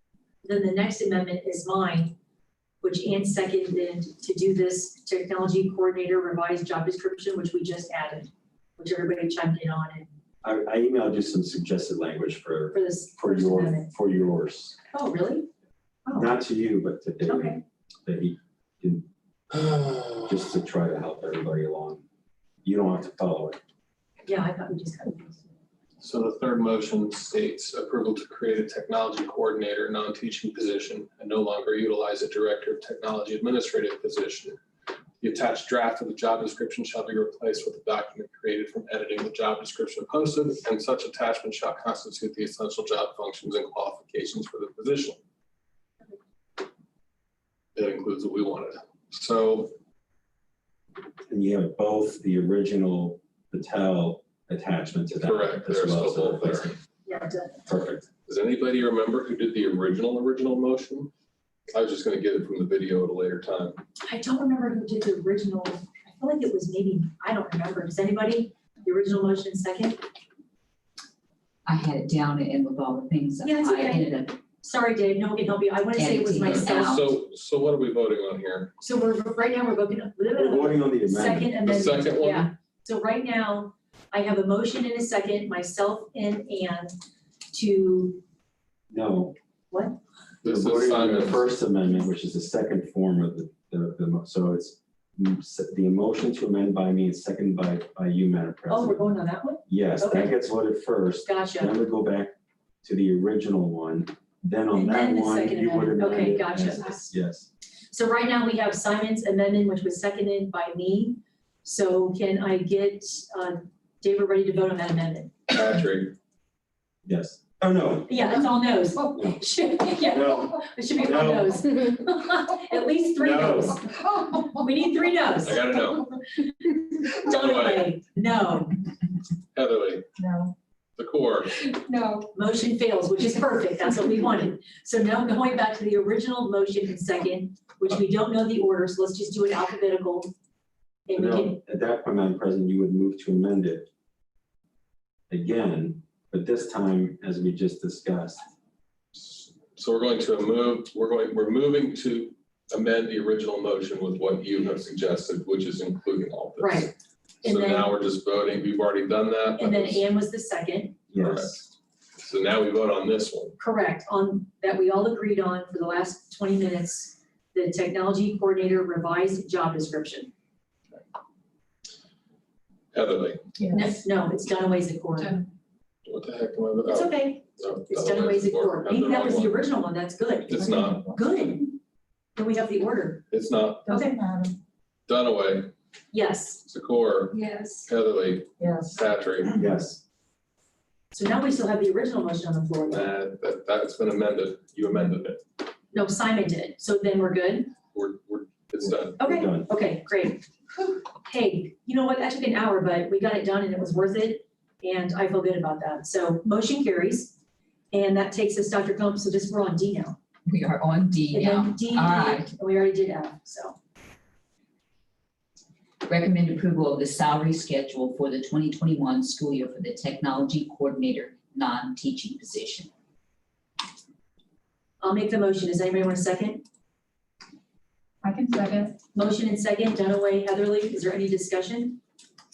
Then the next amendment is mine, which Ann seconded to do this technology coordinator revised job description, which we just added, which everybody chimed in on it I, I emailed you some suggested language for, for this for first your, amendment. for yours, Oh, really? Oh, not to you, but to David, Okay. that he, just to try to help everybody along. You don't have to follow it. yeah, I thought we just got it. So the third motion states approval to create a technology coordinator, non-teaching position, and no longer utilize a director of technology administrative position. The attached draft of the job description shall be replaced with a document created from editing the job description posted, and such attachment shall constitute the essential job functions and qualifications for the position. That includes what we wanted. So And you have both the original Patel attachment to that. Correct, as there's well, the so whole that's thing. Yeah, it does. Perfect. Does anybody remember who did the original, original motion? I was just gonna get it from the video at a later time. I don't remember who did the original. I feel like it was maybe, I don't remember. Does anybody, the original motion second? I had it down and with all the things that Yeah, it's I okay. ended up, Sorry, Dave, no one can help you. I want to say it was Editing it myself. out. So, so what are we voting on here? So we're, right now, we're voting, We're voting on the amendment. second amendment. second one? Yeah, so right now, I have a motion and a second, myself and Ann, to, No, we're This is voting on the Simon's. First Amendment, which is the second form of the, the, the mo- so it's mm, s- the motion to amend by me and second by, by you, Madam oh, we're President. going on that one? Yes, that okay. gets voted first. Gotcha. Then we go back to the original one, then on And that then the one, second you would amendment. amend Okay, it gotcha. as this, Yes, So right now, we have Simon's amendment, which was seconded by me. So can I get, uh, David ready to vote on that amendment? Patrick, yes. Oh, no, Yeah, that's all no's. Should, yeah, no, it should be all No. no's. At least three No. no's. We need three no's. I gotta know. Dunaway, no. Heatherly, No, the core, no, Motion fails, which is perfect, that's what we wanted. So now going back to the original motion and second, which we don't know the order, so let's just do it alphabetical. And we can, no. At that point, Madam President, you would move to amend it again, but this time, as we just discussed, so we're going to move, we're going, we're moving to amend the original motion with what you have suggested, which is including all this. Right. So And then- now we're just voting, we've already done that. and That then was- Ann was the second, yes. So now we vote on this one. correct, on, that we all agreed on for the last twenty minutes, the technology coordinator revised job description. Heatherly, No, yes. no, it's Dunaway's accord. what the heck am I? oh, It's okay, no, it's Dunaway's Dunaway's accord. I'm Maybe that was wrong the one. original one, that's good, It's not, good. Then we have the order, it's not Doesn't matter, Dunaway, yes. Secor, yes, Heatherly, yes. Patrick. Yes, So now we still have the original motion on the floor. Nah, that, that's been amended. You amended it. No, Simon did. So then we're good? We're, we're, it's done. we're Okay, done. okay, great. Hey, you know what? That took an hour, but we got it done and it was worth it. And I feel good about that. So motion carries. And that takes us, Dr. Combs, so this, we're on D now. we are on um, D And now. then D, E, All right. and we already did F, so. Recommend approval of the salary schedule for the 2021 school year for the technology coordinator, non-teaching position. I'll make the motion. Does anybody want a second? I can second, Motion and second, Dunaway, Heatherly, is there any discussion?